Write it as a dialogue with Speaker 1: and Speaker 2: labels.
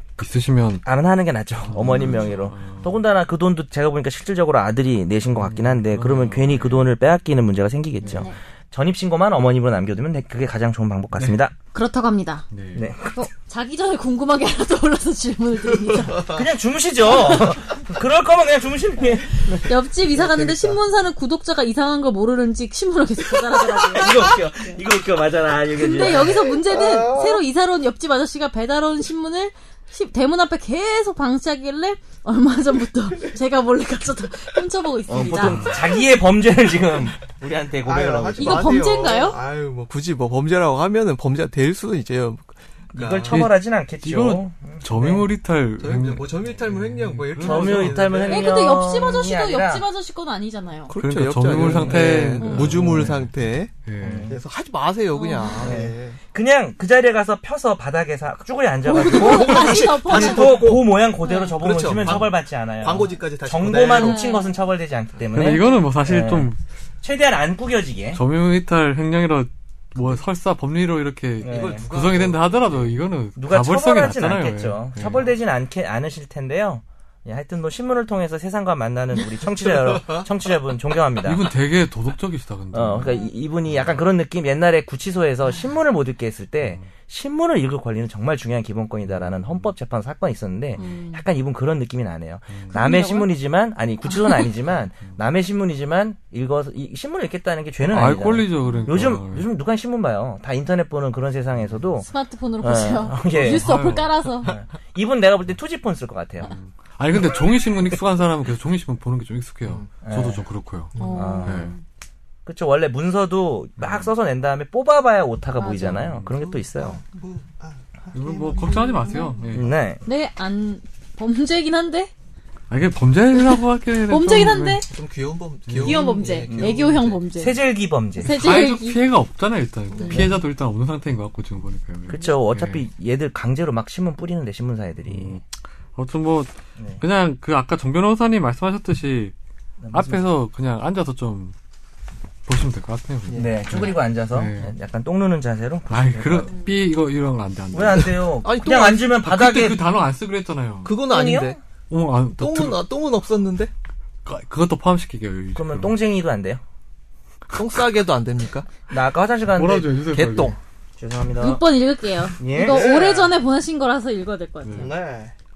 Speaker 1: 있으시면
Speaker 2: 안 하는 게
Speaker 1: 음.
Speaker 2: 낫죠. 어머님 명의로. 더군다나 그 돈도 제가 보니까 실질적으로 아들이 내신 것 같긴
Speaker 1: 음.
Speaker 2: 한데 그러면 괜히 그 돈을 빼앗기는 문제가
Speaker 1: 네.
Speaker 2: 생기겠죠. 전입신고만 어머님으로 남겨두면 네, 그게 가장 좋은 방법 같습니다.
Speaker 3: 그렇다고 합니다.
Speaker 1: 네.
Speaker 2: 네.
Speaker 3: 어, 자기 전에 궁금한 게 하나 떠올라서 질문을 드립니다.
Speaker 2: 그냥 주무시죠. 그럴 거면 그냥 주무시는 게.
Speaker 3: 옆집 이사 갔는데 신문사는 구독자가 이상한 걸 모르는지 신문을 계속 조달하더라고요.
Speaker 2: 이거 웃겨. 이거 웃겨. 맞아라. 이게
Speaker 3: 근데 여기서 문제는 새로 이사로 온 옆집 아저씨가 배달 온 신문을 시- 대문 앞에 계속 방치하길래 얼마 전부터 제가 몰래 가서 다 훔쳐보고
Speaker 2: 어,
Speaker 3: 있습니다.
Speaker 2: 보통 자기의 범죄를 지금 우리한테
Speaker 4: 아,
Speaker 2: 고백을 하고 있어요.
Speaker 3: 이거 범죄인가요?
Speaker 4: 아유, 뭐 굳이 뭐 범죄라고 하면은 범죄가 될 수는 있어요.
Speaker 2: 이걸 처벌하진 않겠죠.
Speaker 1: 이건
Speaker 2: 네.
Speaker 1: 점유물 이탈 행-
Speaker 4: 뭐 점유이탈물 횡령 뭐 이렇게
Speaker 2: 점유
Speaker 4: 나오죠.
Speaker 2: 이탈물
Speaker 4: 네.
Speaker 2: 횡령.
Speaker 3: 예, 근데 옆집 아저씨도
Speaker 2: 아니라-
Speaker 3: 옆집 아저씨 건 아니잖아요.
Speaker 4: 그렇죠.
Speaker 1: 그러니까
Speaker 4: 옆자리는.
Speaker 1: 점유물 상태.
Speaker 4: 네,
Speaker 1: 음.
Speaker 4: 무주물 상태.
Speaker 2: 뭐
Speaker 1: 예.
Speaker 4: 그래서 하지 마세요, 그냥. 네.
Speaker 2: 그냥 그 자리에 가서 펴서 바닥에 서 쭈그려
Speaker 3: 어,
Speaker 2: 앉아가지고
Speaker 3: 다시 덮어.
Speaker 2: 다시 또그 모양 그대로
Speaker 4: 그렇죠.
Speaker 2: 접어놓으시면
Speaker 4: 광-
Speaker 2: 처벌받지 않아요.
Speaker 4: 광고지까지 다시
Speaker 2: 정보만
Speaker 4: 보내요.
Speaker 2: 훔친 것은 처벌되지 않기
Speaker 1: 근데
Speaker 2: 때문에
Speaker 1: 이거는 뭐 사실
Speaker 2: 네.
Speaker 1: 좀
Speaker 2: 최대한 안 구겨지게.
Speaker 1: 점유물 이탈 행령이라 뭐 설사 법리로 이렇게
Speaker 2: 네. 이걸 누가
Speaker 1: 구성이 된다 하더라도 이거는
Speaker 2: 누가
Speaker 1: 가벌성이
Speaker 2: 처벌하진
Speaker 1: 낮잖아요.
Speaker 2: 않겠죠.
Speaker 1: 예.
Speaker 2: 처벌되진 않게 않으실 텐데요. 예, 하여튼 뭐 신문을 통해서 세상과 만나는 우리 청취자 여러, 청취자분 존경합니다.
Speaker 1: 예. 이분 되게 도덕적이시다 근데.
Speaker 2: 어, 그러니까 이- 이분이 약간 그런 느낌 옛날에 구치소에서 신문을 못 읽게 했을 때 신문을 읽을 권리는 정말 중요한 기본권이다라는 헌법재판 사건이 있었는데 약간 이분 그런 느낌이 나네요. 남의 신문이지만 아니 구치소는 아니지만 남의 신문이지만 읽어서 이 신문을 읽겠다는 게 죄는
Speaker 1: 알
Speaker 2: 아니다.
Speaker 1: 권리죠 그러니까.
Speaker 2: 요즘 요즘 누가 신문 봐요? 다 인터넷 보는 그런 세상에서도
Speaker 3: 스마트폰으로
Speaker 2: 예.
Speaker 3: 보세요.
Speaker 2: 예.
Speaker 3: 뉴스 어플 깔아서.
Speaker 2: 이분 내가 볼 때 투지폰 쓸 것 같아요.
Speaker 1: 아니 근데 종이 신문 익숙한 사람은 그래서 종이 신문 보는 게 좀
Speaker 2: 음,
Speaker 1: 익숙해요.
Speaker 2: 네.
Speaker 1: 저도 좀 그렇고요.
Speaker 3: 어.
Speaker 1: 예.
Speaker 2: 그렇죠. 원래 문서도 막 써서 낸 다음에 뽑아봐야 오타가
Speaker 3: 맞아.
Speaker 2: 보이잖아요. 그런 게 또 있어요.
Speaker 4: 뭐, 아,
Speaker 1: 이분
Speaker 2: 음.
Speaker 1: 뭐 걱정하지 마세요. 예.
Speaker 2: 네.
Speaker 3: 네, 안 범죄긴 한데
Speaker 1: 아 이게 범죄라고 하기에는 좀
Speaker 3: 범죄긴 한데
Speaker 4: 좀 귀여운 예, 범,
Speaker 3: 귀여운 범죄, 애교형 범죄,
Speaker 2: 세절기 범죄.
Speaker 1: 사회적
Speaker 3: 네. 세제기.
Speaker 1: 피해가 없잖아요 일단
Speaker 3: 네.
Speaker 1: 피해자도 일단 없는 상태인 것 같고 지금 보니까요. 예.
Speaker 2: 그렇죠. 어차피
Speaker 1: 네.
Speaker 2: 얘들 강제로 막 신문 뿌리는데 신문사 애들이.
Speaker 1: 음. 아무튼 뭐
Speaker 2: 네.
Speaker 1: 그냥
Speaker 2: 음.
Speaker 1: 그 아까 정 변호사님 말씀하셨듯이 앞에서 그냥 앉아서 좀 보시면 될 것 같아요. 그냥.
Speaker 2: 네, 쭈그리고 앉아서
Speaker 1: 네.
Speaker 2: 약간 똥 누는 자세로. 보시면
Speaker 1: 아니
Speaker 2: 될것 같아요.
Speaker 1: 그런 삐 이거 이런 거 안 돼 안 돼.
Speaker 2: 왜안 돼요?
Speaker 4: 아니, 똥
Speaker 2: 그냥
Speaker 4: 안-
Speaker 2: 앉으면
Speaker 1: 아, 그때
Speaker 2: 바닥에
Speaker 1: 그 단어 안 쓰기로 했잖아요.
Speaker 4: 그건
Speaker 2: 똥이요?
Speaker 4: 아닌데.
Speaker 1: 어, 아, 또
Speaker 4: 똥은
Speaker 1: 들어-
Speaker 4: 아, 똥은 없었는데
Speaker 1: 그- 그것도 포함시키게요.
Speaker 2: 어- 그러면 똥쟁이도 안 돼요.
Speaker 4: 똥 싸게도 안 됩니까?
Speaker 2: 나 아까 화장실 갔는데
Speaker 1: 뭐라고 해주세요. 그
Speaker 4: 개똥.
Speaker 2: 죄송합니다.
Speaker 3: 6번 읽을게요.
Speaker 2: 예.
Speaker 3: 이거 오래전에 보내신 거라서 읽어야 될 것 같아요.
Speaker 2: 네.